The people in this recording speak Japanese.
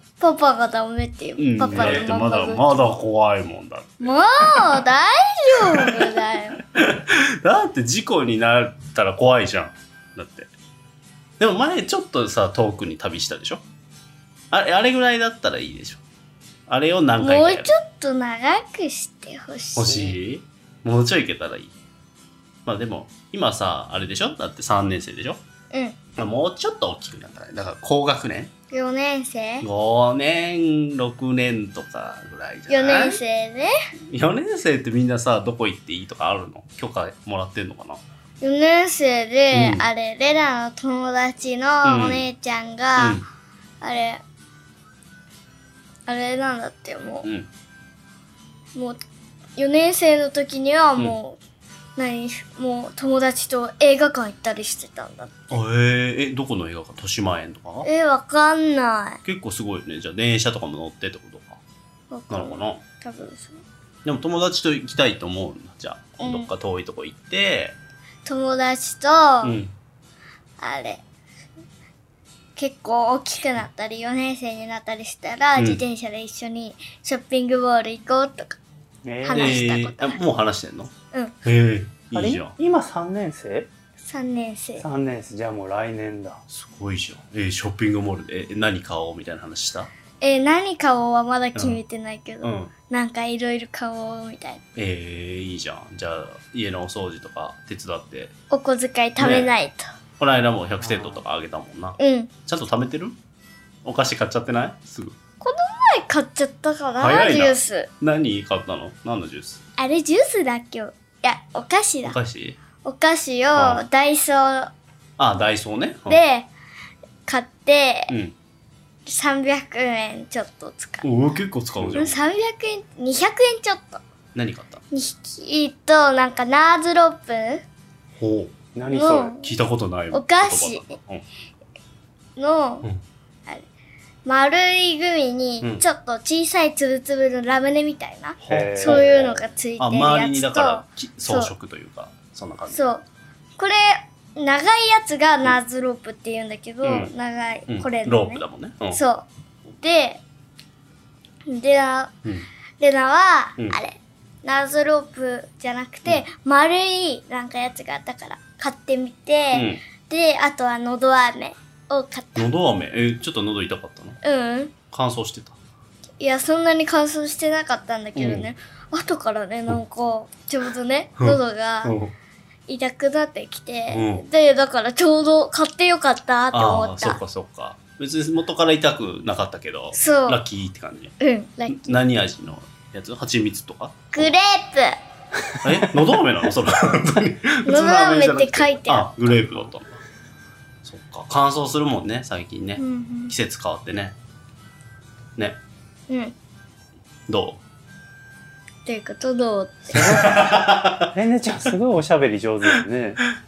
パパがダメってういんう。パパだってのままだま。まだ怖いもんだってもう大丈夫だよ。だって事故になったら怖いじゃんだってでも前ちょっとさ遠くに旅したでしょあれあれぐらいだったらいいでしょあれを何回もかうやるちょっと長くしてほしい。欲しいもうちょい行けたらいいまあでも今さあれでしょだって3年生でしょうん。まあもうちょっと大きくなったらだから高学年4年生5年6年とかぐらいじゃ ?4 ない年生ね。 4年生ってみんなさどこ行っていいとかあるの許可もらってんのかな4年生で、うんあれ、レラの友達のお姉ちゃんが、あれ、あれなんだって、もうんうんう、もう、4年生の時にはもう、何、もう友達と映画館行ったりしてたんだ。あえー、えどこの映画か豊島園とかえ、わかんな結構すごいよねじゃあ電車とかも乗ってってことかい。なのわんかい。な多分そう。でも友達と行きたいと思うんだじゃあ、うんどっか遠いとこ行って友達と、うんあれ結構大きくなったり4年生になったりしたら、うん自転車で一緒にショッピングモール行こうとか話したことあるえーあもう話してんのうんへえあいいれじゃん今3年生3年生 ?3 年生じゃあもう来年だすごいじゃんえーショッピングモールでえ何買おうみたいな話したえー何買おうはまだ決めてないけど、うんなんかいろいろ買おうみたいなえー、いいじゃんじゃあ家のお掃除とか手伝ってお小遣い貯めないこの間も100セントとかあげたもんなと、うんちゃんと貯めてるお菓子買っちゃってないすぐ前買っちゃったかな早いジなュース何買ったの何のジュースあれジュースだっけや、お菓子おだ。菓子お菓子あをダイソーあ、ダイソーね。うん、で買ってうん。 300円ちょっと使う。おお、結構使うじうゃんん。 300円、200円ちょっと。何買った2匹となんかナーズロッほ何それ、うんう。聞いたことないお菓子言葉だなプの、うんあれ丸いグミうんにちょっと小さいつぶつぶのラムネみたいな、へーそういうのがついてあ、る周りやにつだとからきそ装う飾というか、そんな感じ。そうこれ長いやつがナーズロープって言うんだけど、うん長い、うんこれの、ね、ロープだもんね。うん。そうでレナうんレナは、うんあれナーズロープじゃなくて、丸いなんかやつがあったから買ってみて、うん。で、あとはのど飴を買った。喉飴、え、ちょっと喉痛かったのうん。乾燥してた。いや、そんなに乾燥してなかったんだけどね。後からね、なんか、ちょうどね、うん喉がうん。痛くなってきて、うんで、だからちょうど買ってよかったってあ思あー、っそたっ。かそっか。別に元から痛くなかったけど、そうラッキーって感じ。うん、ラッキー。何味のやつ蜂蜜とかグレーえ喉飴なのそれ本当に普通のじゃなく喉飴って書いてあったあグレープだったんだそっか乾燥するもんね最近ねプうん季節変わってねねうん。うん。どということどうって。レネちゃんすごいおしゃべり上手だね。う